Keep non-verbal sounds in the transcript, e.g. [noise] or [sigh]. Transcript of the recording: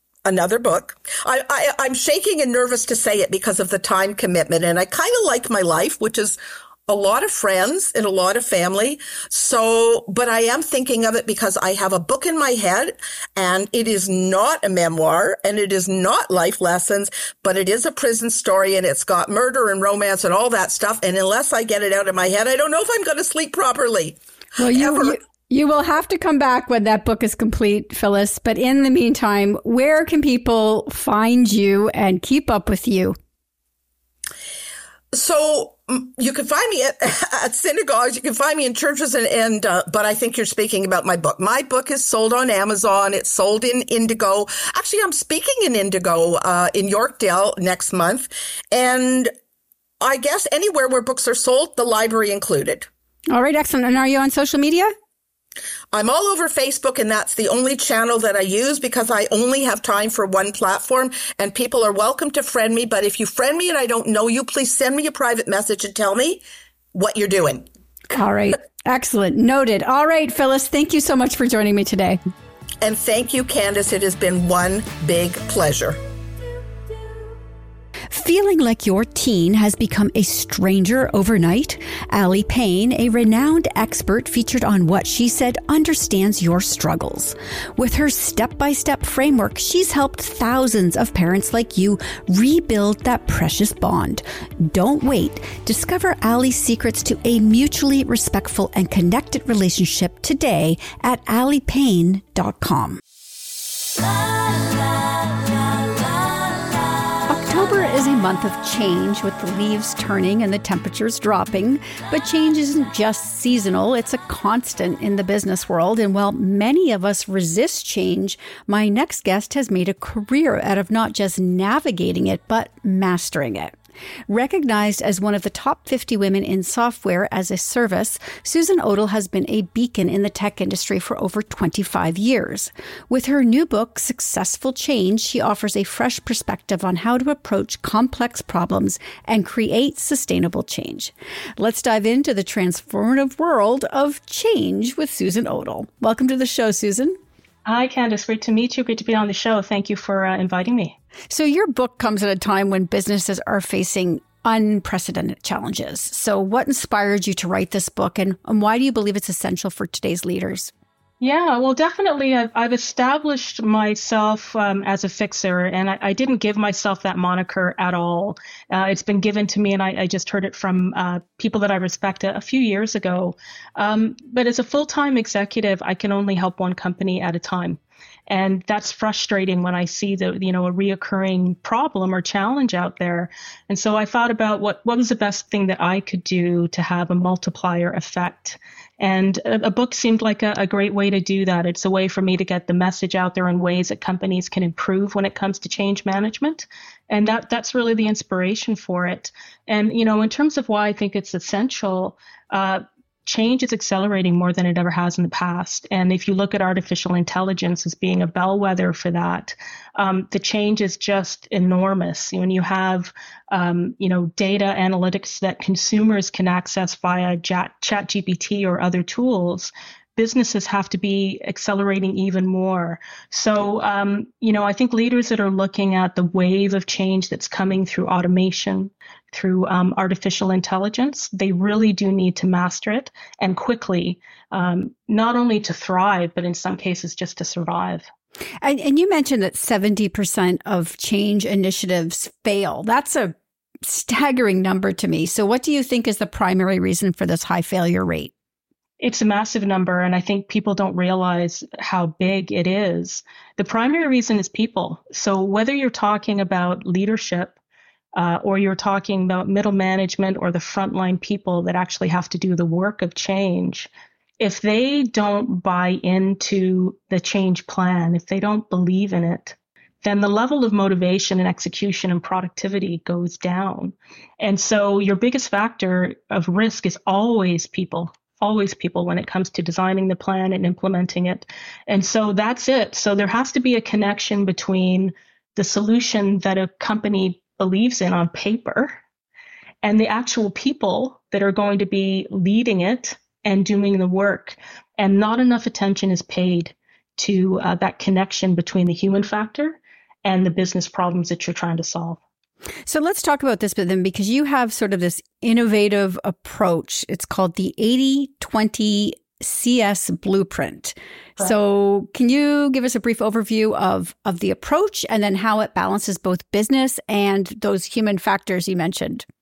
another book. I, I, am shaking and nervous to say it because of the time commitment. And I kind of like my life, which is a lot of friends and a lot of family. So, but I am thinking of it because I have a book in my head and it is not a memoir and it is not life lessons, but it is a prison story and it's got murder and romance and all that stuff. And unless I get it out of my head, I don't know if I'm going to sleep properly. Well, you, you, you will have to come back when that book is complete, Phyllis. But in the meantime, where can people find you and keep up with you? So mm, you can find me at, [laughs] at synagogues. You can find me in churches, and, and uh, but I think you're speaking about my book. My book is sold on Amazon. It's sold in Indigo. Actually, I'm speaking in Indigo uh, in Yorkdale next month, and I guess anywhere where books are sold, the library included. All right, excellent. And are you on social media? I'm all over Facebook and that's the only channel that I use because I only have time for one platform and people are welcome to friend me. But if you friend me and I don't know you, please send me a private message and tell me what you're doing. All right. Excellent. Noted. All right, Phyllis, thank you so much for joining me today. And thank you, Candace. It has been one big pleasure. Feeling like your teen has become a stranger overnight? Allie Payne, a renowned expert featured on What She Said, understands your struggles. With her step by step framework, she's helped thousands of parents like you rebuild that precious bond. Don't wait. Discover Allie's secrets to a mutually respectful and connected relationship today at alliepayne.com. is month of change with the leaves turning and the temperatures dropping. But change isn't just seasonal, it's a constant in the business world. And while many of us resist change, my next guest has made a career out of not just navigating it, but mastering it. Recognized as one of the top 50 women in software as a service, Susan Odle has been a beacon in the tech industry for over 25 years. With her new book, Successful Change, she offers a fresh perspective on how to approach complex problems and create sustainable change. Let's dive into the transformative world of change with Susan Odle. Welcome to the show, Susan. Hi, Candace. Great to meet you. Great to be on the show. Thank you for uh, inviting me. So, your book comes at a time when businesses are facing unprecedented challenges. So, what inspired you to write this book, and, and why do you believe it's essential for today's leaders? Yeah, well, definitely. I've, I've established myself um, as a fixer, and I, I, didn't give myself that moniker at all. Uh, it's been given to me, and I, I just heard it from uh, people that I respect a, a few years ago. Um, but as a full time executive, I can only help one company at a time. And that's frustrating when I see the, you know, a reoccurring problem or challenge out there. And so I thought about what, what was the best thing that I could do to have a multiplier effect. And a, a book seemed like a, a, great way to do that. It's a way for me to get the message out there in ways that companies can improve when it comes to change management. And that, that's really the inspiration for it. And, you know, in terms of why I think it's essential, uh, change is accelerating more than it ever has in the past. And if you look at artificial intelligence as being a bellwether for that, um, the change is just enormous. When you have, um, you know, data analytics that consumers can access via chat, ChatGPT or other tools, businesses have to be accelerating even more. So, um, you know, I think leaders that are looking at the wave of change that's coming through automation, through um, artificial intelligence, they really do need to master it and quickly, um, not only to thrive, but in some cases just to survive. And, and you mentioned that 70% of change initiatives fail. That's a staggering number to me. So, what do you think is the primary reason for this high failure rate? It's a massive number, and I think people don't realize how big it is. The primary reason is people. So, whether you're talking about leadership uh, or you're talking about middle management or the frontline people that actually have to do the work of change, if they don't buy into the change plan, if they don't believe in it, then the level of motivation and execution and productivity goes down. And so your biggest factor of risk is always people, always people when it comes to designing the plan and implementing it. And so that's it. So there has to be a connection between the solution that a company believes in on paper and the actual people that are going to be leading it and doing the work. And not enough attention is paid to uh, that connection between the human factor and the business problems that you're trying to solve. So let's talk about this, but then because you have sort of this innovative approach, it's called the 80 20 CS blueprint. Right. So can you give us a brief overview of, of the approach and then how it balances both business and those human factors you mentioned?